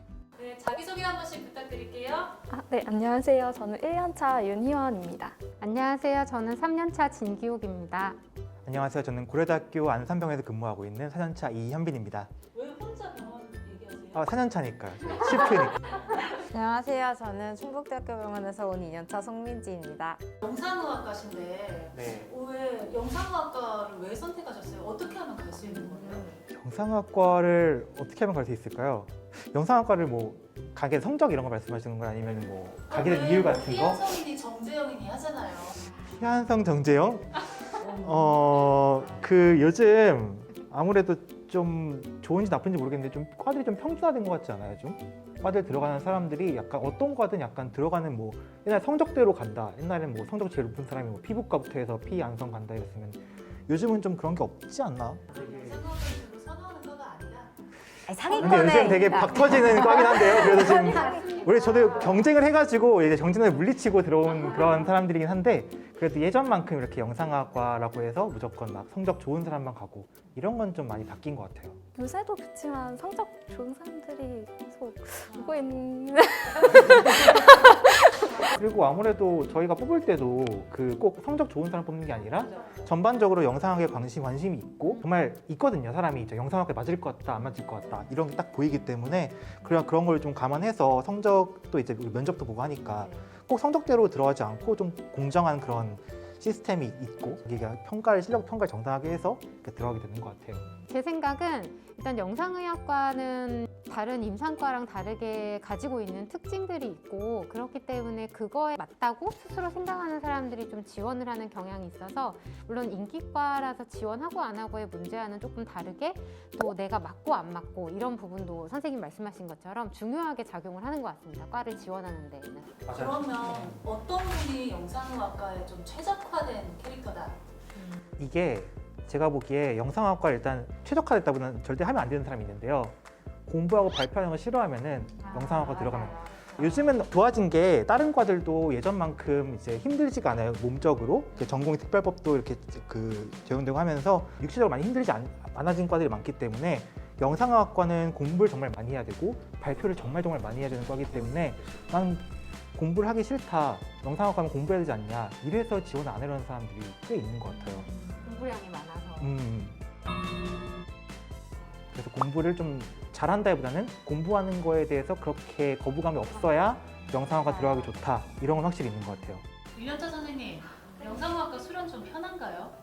네, 자기소개 한 번씩 부탁드릴게요. 아, 네, 안녕하세요. 저는 1년차 윤희원입니다. 안녕하세요. 저는 3년차 진기옥입니다. 안녕하세요. 저는 고려대학교 안산병원에서 근무하고 있는 4년차 이현빈입니다. 왜 혼자 병원 얘기하세요? 아, 4년차니까요. 시프트니까. 안녕하세요. 저는 충북대학교 병원에서 온 2년차 송민지입니다. 영상의학과신데 네. 왜 영상의학과를 왜 선택하셨어요? 어떻게 하면 갈 수 있는 거예요? 영상학과를 어떻게 하면 갈 수 있을까요? 영상학과를 뭐 가게 성적 이런 거 말씀하시는 건 아니면 뭐 가게 된 이유 같은 거? 피한성인이 정재영이니 하잖아요. 피한성 정재영? 어, 그 요즘 아무래도 좀 좋은지 나쁜지 모르겠는데 좀 과들이 좀 평준화된 것 같지 않아요? 좀 과들 들어가는 사람들이 약간 어떤 과든 약간 들어가는 뭐 옛날 성적대로 간다. 옛날엔 뭐 성적 제일 높은 사람이 뭐 피부과부터 해서 피 안성 간다 이랬으면 요즘은 좀 그런 게 없지 않나? 근데 요즘 되게 상위권에 박 터지는 과긴 한데요. 그래도 지금 우리 저도 경쟁을 해가지고 이제 정진을 물리치고 들어온 그런 사람들이긴 한데 그래도 예전만큼 이렇게 영상학과라고 해서 무조건 막 성적 좋은 사람만 가고 이런 건 좀 많이 바뀐 것 같아요. 요새도 그렇지만 성적 좋은 사람들이 계속 오고 있는 그리고 아무래도 저희가 뽑을 때도 그 꼭 성적 좋은 사람 뽑는 게 아니라 전반적으로 영상학에 관심 관심이 있고 정말 있거든요. 사람이 이제 영상학에 맞을 것 같다, 안 맞을 것 같다 이런 게 딱 보이기 때문에 그런 그런 걸 좀 감안해서 성적도 이제 면접도 보고 하니까 꼭 성적대로 들어가지 않고 좀 공정한 그런 시스템이 있고 여기가 평가를 실력 평가를 정당하게 해서 들어가게 되는 것 같아요. 제 생각은 일단 영상의학과는 다른 임상과랑 다르게 가지고 있는 특징들이 있고 그렇기 때문에 그거에 맞다고 스스로 생각하는 사람들이 좀 지원을 하는 경향이 있어서 물론 인기과라서 지원하고 안 하고의 문제와는 조금 다르게 또 내가 맞고 안 맞고 이런 부분도 선생님 말씀하신 것처럼 중요하게 작용을 하는 것 같습니다. 과를 지원하는 데에는. 그러면 어떤 분이 영상의학과에 좀 최적화된 캐릭터다? 이게 제가 보기에 영상학과 일단 최적화됐다보다는 절대 하면 안 되는 사람이 있는데요. 공부하고 발표하는 거 싫어하면은 영상학과 들어가면 요즘은 좋아진 게 다른 과들도 예전만큼 이제 힘들지가 않아요 몸적으로 전공 특별법도 이렇게 그 적용되고 하면서 육체적으로 많이 힘들지 않, 않아진 과들이 많기 때문에 영상학과는 공부를 정말 많이 해야 되고 발표를 정말 정말 많이 해야 되는 과이기 때문에 난 공부를 하기 싫다 영상학과는 공부해야 되지 않냐 이래서 지원 안 하려는 사람들이 꽤 있는 것 같아요. 공부량이 많아서. 음. 그래서 공부를 좀 잘한다기보다는 공부하는 거에 대해서 그렇게 거부감이 없어야 영상학과 들어가기 좋다 이런 건 확실히 있는 것 같아요. 윤현타 선생님, 영상의학과 수련 좀 편한가요?